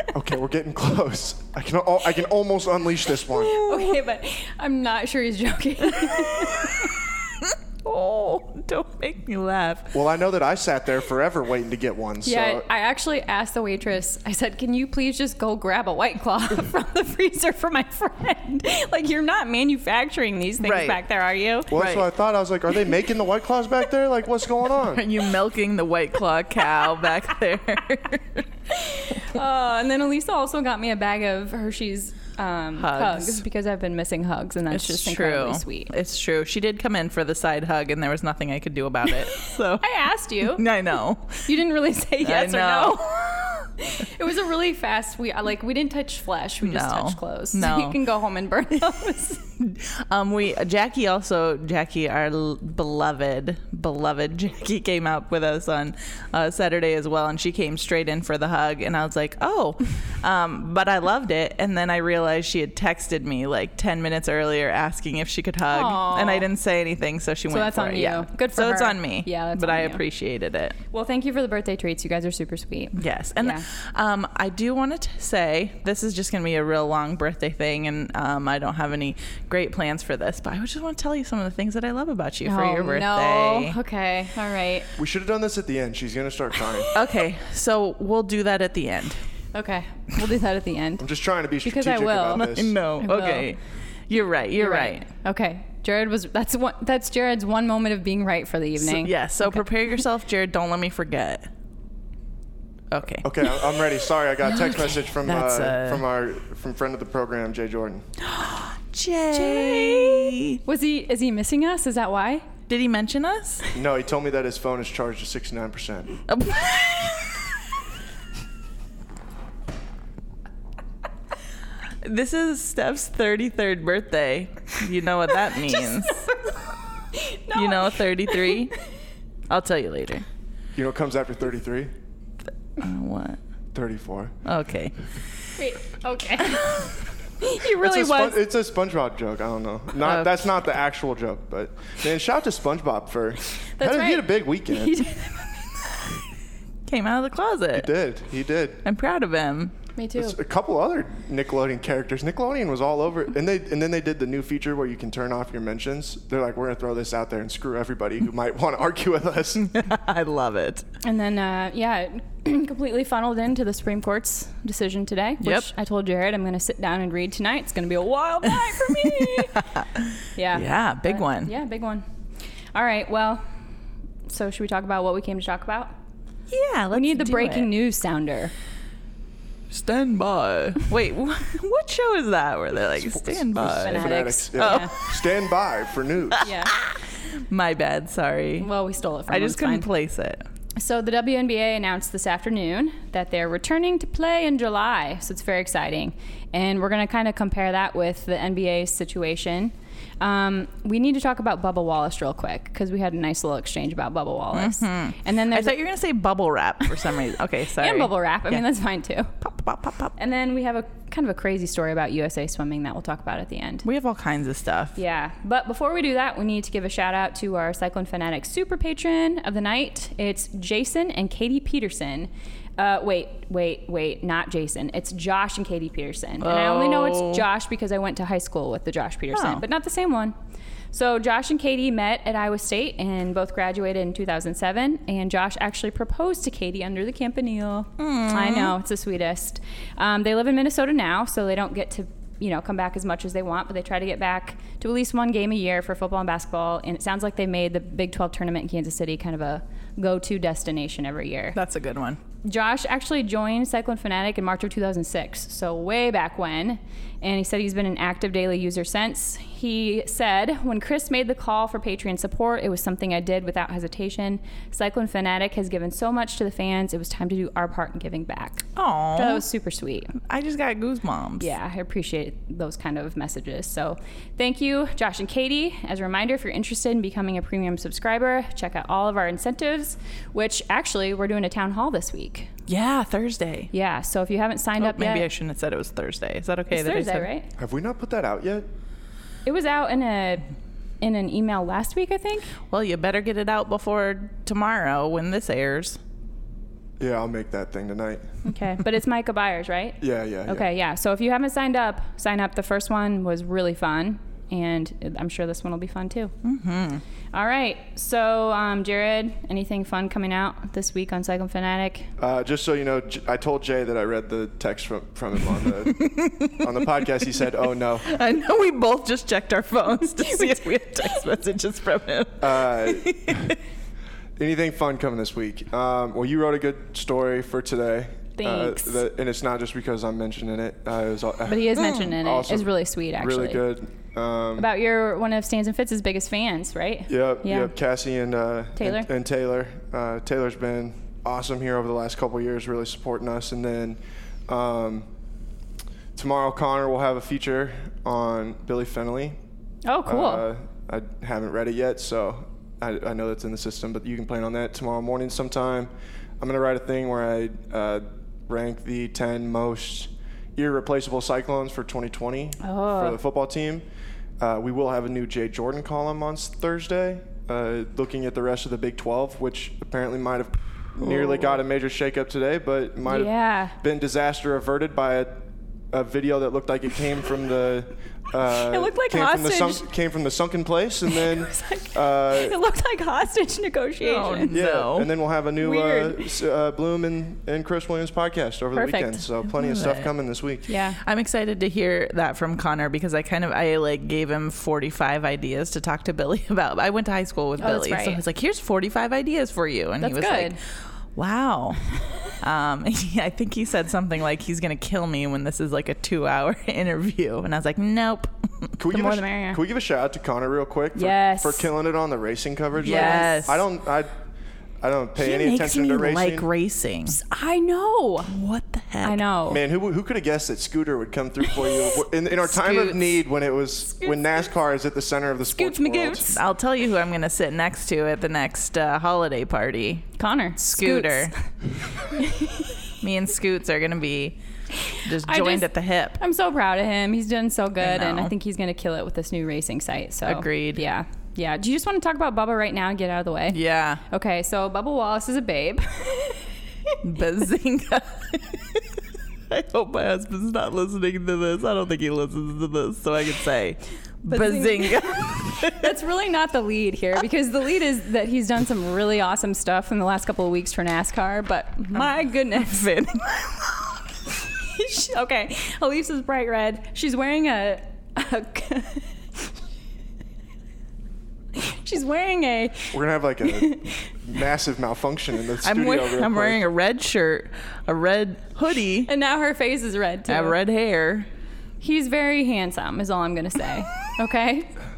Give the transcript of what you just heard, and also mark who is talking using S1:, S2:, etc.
S1: okay, we're getting close. I can al- I can almost unleash this one.
S2: okay, but I'm not sure he's joking.
S3: oh, don't make me laugh.
S1: Well, I know that I sat there forever waiting to get one. So
S2: Yeah, I actually asked the waitress. I said, "Can you please just go grab a white claw from the freezer for my friend? like you're not manufacturing these things
S3: Right.
S2: back there, are you?"
S1: well, that's what I
S3: right.
S1: thought. I was like, are they making the white claws back there? Like, what's going
S3: Are
S1: on?
S3: you milking the White Claw cow back there?
S2: Uh, and then Elisa also got me a bag of Hershey's um, hugs.
S3: Hugs.
S2: because I've been missing hugs, and that's just incredibly sweet.
S3: It's true. She did come in for the side hug, and there was nothing I could do about it. So
S2: I asked you.
S3: I know.
S2: You didn't really say yes
S3: I
S2: or no. It was a really fast. We I- like we didn't touch flesh. We just
S3: No.
S2: touched clothes.
S3: No.
S2: So you can go home and burn those.
S3: Um, we Jackie also Jackie, our l- beloved beloved Jackie, came up with us on uh, Saturday as well, and she came straight in for the hug, and I was like, oh, um, but I loved it, and then I realized she had texted me like ten minutes earlier asking if she could hug,
S2: Aw.
S3: and I didn't say anything, so she went.
S2: that's
S3: for
S2: on
S3: it.
S2: you.
S3: Yeah.
S2: Good for
S3: So it's
S2: her.
S3: on me.
S2: Yeah, that's
S3: but
S2: on
S3: I
S2: you.
S3: appreciated it.
S2: well, thank you for the birthday treats. You guys are super sweet.
S3: Yes. And
S2: Yeah.
S3: um, I do want to say this is just going to be a real long birthday thing, and um, I don't have any great plans for this, but I just want to tell you some of the things that I love about you for your birthday.
S2: Oh, No. Okay. All right.
S1: We should have done this at the end. She's gonna start crying.
S3: Okay, so we'll do that at the end.
S2: Okay, we'll do that at the end.
S1: I'm just trying to be strategic
S2: Because I will.
S1: about this.
S3: No.
S2: will.
S3: Okay. You're right. You're,
S2: You're
S3: right.
S2: Okay, Jared was. That's one. That's Jared's one moment of being right for the
S3: So,
S2: evening.
S3: yeah. So prepare yourself, Jared. Don't let me forget. Okay.
S1: Okay, I- I'm ready. Sorry, I got a text
S2: Okay,
S1: message from uh,
S3: that's, uh,
S1: from our from friend of the program, Jay Jordan.
S3: Jay.
S2: Was he? Is he missing us? Is that why?
S3: Did he mention us?
S1: No, he told me that his phone is charged to 69 percent.
S3: this is Steph's 33rd birthday. You know what that means.
S2: No.
S3: You know 33? I'll tell you later.
S1: You know what comes after 33?
S3: Uh, what?
S1: 34.
S3: Okay.
S2: Wait, okay. he really
S1: it's, a
S2: was.
S1: Spon- it's a SpongeBob joke. I don't know. Not
S3: Oh.
S1: that's not the actual joke, but man, shout out to SpongeBob for
S2: That's
S1: had,
S2: right.
S1: he had a big weekend.
S2: He
S1: he
S2: did-
S3: Came out of the closet.
S1: did. He did.
S3: I'm proud of him.
S2: Me too.
S1: There's a couple other Nickelodeon characters. Nickelodeon was all over, and they and then they did the new feature where you can turn off your mentions. They're like, we're gonna throw this out there and screw everybody who might want to argue with us.
S3: I love it.
S2: And then, uh, yeah, it completely funneled into the Supreme Court's decision today. Which
S3: Yep.
S2: I told Jared I'm going to sit down and read tonight. It's going to be a wild night for me. yeah.
S3: Yeah, big
S2: But,
S3: one.
S2: Uh, Yeah, big one. All right. Well, so should we talk about what we came to talk about?
S3: Yeah, let's
S2: We need the breaking news sounder.
S3: Stand by. Wait, wh- what show is that where they're like, stand by?
S2: Fanatic.
S1: Fanatics.
S2: Fanatics.
S1: yeah.
S2: Oh.
S1: Stand by for news.
S2: Yeah.
S3: My bad, sorry.
S2: Well, we stole it from
S3: I
S2: him,
S3: just
S2: it's
S3: couldn't
S2: fine.
S3: place it.
S2: So the WNBA announced this afternoon that they're returning to play in July, so it's very exciting. And we're going to kind of compare that with the NBA situation. Um, we need to talk about Bubba Wallace real quick because we had a nice little exchange about Bubba Wallace. And then
S3: Mm-hmm. I
S2: there's
S3: thought you were going to say bubble wrap for some reason. Okay, sorry.
S2: and bubble wrap. I mean, that's fine too.
S3: Pop, pop, pop, pop.
S2: And then we have a kind of a crazy story about USA swimming that we'll talk about at the end.
S3: We have all kinds of stuff.
S2: Yeah. But before we do that, we need to give a shout out to our Cyclone Fanatic super patron of the night. It's Jason and Katie Peterson. Uh, wait, wait, wait, not Jason. It's Josh and Katie Peterson. And I only know
S3: Oh.
S2: it's Josh because I went to high school with the Josh Peterson,
S3: Oh.
S2: but not the same one. So Josh and Katie met at Iowa State and both graduated in 2007. And Josh actually proposed to Katie under the campanile. I know it's the sweetest. Um, they live in Minnesota now, so they don't get to you know come back as much as they want, but they try to get back to at least one game a year for football and basketball. And it sounds like they made the Big 12 tournament in Kansas City kind of a go-to destination every year.
S3: That's a good one.
S2: Josh actually joined Cyclone Fanatic in March of 2006, so way back when. And he said he's been an active daily user since. He said, When Chris made the call for Patreon support, it was something I did without hesitation. Cyclone Fanatic has given so much to the fans, it was time to do our part in giving back.
S3: Oh,
S2: That was super sweet.
S3: I just got goosebumps.
S2: Yeah, I appreciate those kind of messages. So thank you, Josh and Katie. As a reminder, if you're interested in becoming a premium subscriber, check out all of our incentives, which actually we're doing a town hall this week.
S3: Yeah, Thursday. Oh,
S2: Yeah. So if you haven't
S1: Oh,
S2: signed up
S3: Maybe I
S2: yet,
S3: shouldn't have said it was Thursday. Is that okay?
S2: it's
S3: that I
S2: Thursday,
S3: said-
S2: right?
S1: Have we not put that out yet?
S2: It was out in a in an email last week, I think.
S3: Well, you better get it out before tomorrow when this airs.
S1: Yeah, I'll make that thing tonight.
S2: Okay, but it's Micah Byers, right?
S1: Yeah, yeah. yeah.
S2: Okay, yeah. So if you haven't signed up, sign up. The first one was really fun, and I'm sure this one will be fun too. Mm-hmm. right. So, um, Jared, anything fun coming out this week on Cycling Fanatic?
S1: Uh, just so you know, J- I told Jay that I read the text from, from him on the on the podcast. He said, "Oh no."
S3: I know we both just checked our phones to see if we had text messages from him.
S1: Uh, anything fun coming this week? Um, well, you wrote a good story for today.
S2: Thanks.
S1: Uh, that, and it's not just because I'm mentioning it. Uh, it was all,
S2: But he is mentioned in it.
S1: Awesome.
S2: It's really sweet, actually.
S1: really good. Um,
S2: About your one of Stans and Fitz's biggest fans, right?
S1: Yep,
S2: Yeah.
S1: yep. Cassie and uh,
S2: Taylor.
S1: and, and Taylor. Uh, Taylor's been awesome here over the last couple of years, really supporting us. And then um, tomorrow, Connor will have a feature on Billy Fennelly.
S2: Oh, cool.
S1: Uh, I haven't read it yet, so I, I know that's in the system, but you can plan on that tomorrow morning sometime. I'm going to write a thing where I uh, rank the 10 most irreplaceable cyclones for 2020 for
S2: Oh.
S1: the football team. Uh, we will have a new Jay Jordan column on s- Thursday, uh, looking at the rest of the Big 12, which apparently might have nearly got a major shakeup today, but might have
S2: yeah.
S1: been disaster averted by a a video that looked like it came from the. Uh,
S2: It looked like
S1: came from the,
S2: Hostage.
S1: sunk, came from the sunken place, and then
S2: was like-
S1: uh,
S2: it looked like hostage negotiation.
S1: yeah,
S3: No.
S1: and then we'll have a new uh,
S2: Weird.
S1: s- uh, Bloom and, and Chris Williams podcast over
S2: Perfect.
S1: the weekend. So plenty of stuff
S3: it.
S1: coming this week.
S2: Yeah.
S3: I'm excited to hear that from Connor because I kind of I like gave him 45 ideas to talk to Billy about. I went to high school with
S2: Oh, that's
S3: Billy, so
S2: right.
S3: I was like, "Here's 45 ideas for you," and he was
S2: That's
S3: like,
S2: good.
S3: "Wow." um, I think he said something like, "He's gonna kill me when this is like a two-hour interview," and I was like, "Nope."
S1: Can we,
S2: The
S1: give
S2: more
S1: a,
S2: the
S1: sh-
S2: merrier.
S1: can we give a shout out to Connor real quick? For,
S2: Yes.
S1: For killing it on the racing coverage. lately?
S3: Yes.
S1: I don't. I. I don't pay
S3: he
S1: any
S3: makes
S1: attention
S3: me
S1: to racing.
S3: like racing.
S2: I know.
S3: What the heck?
S2: I know.
S1: Man, who, who could have guessed that Scooter would come through for you in, in our time of
S3: Scoots.
S1: need when it was when
S2: Scoots.
S1: NASCAR is at the center of the sports
S2: Scoots me
S1: world.
S2: goots.
S3: I'll tell you who I'm gonna sit next to at the next uh, holiday party.
S2: Connor.
S3: Scooter.
S2: Scoots.
S3: Me and Scoots are gonna be just
S2: I
S3: joined
S2: just-
S3: at the hip.
S2: I'm so proud of him. He's done so good, and I
S3: know.
S2: think he's going to kill it with this new racing site. So
S3: Agreed.
S2: Yeah. Yeah. Do you just want to talk about Bubba right now and get out of the way?
S3: Yeah,
S2: Okay, so Bubba Wallace is a babe.
S3: bazinga! I hope my husband's not listening to this. I don't think he listens to this, so I can say
S2: Bazinga.
S3: bazinga.
S2: That's really not the lead here because the lead is that he's done some really awesome stuff in the last couple of weeks for NASCAR, but my goodness.
S3: Finn.
S2: She- okay, Elise is bright red. She's wearing a. a She's wearing a.
S1: We're gonna have like a massive malfunction in the
S3: I'm,
S1: studio.
S3: wear-
S1: real
S3: I'm
S1: quick.
S3: wearing a red shirt, a red hoodie,
S2: And now her face is red too.
S3: I have red hair.
S2: He's very handsome, is all I'm going to say. Okay?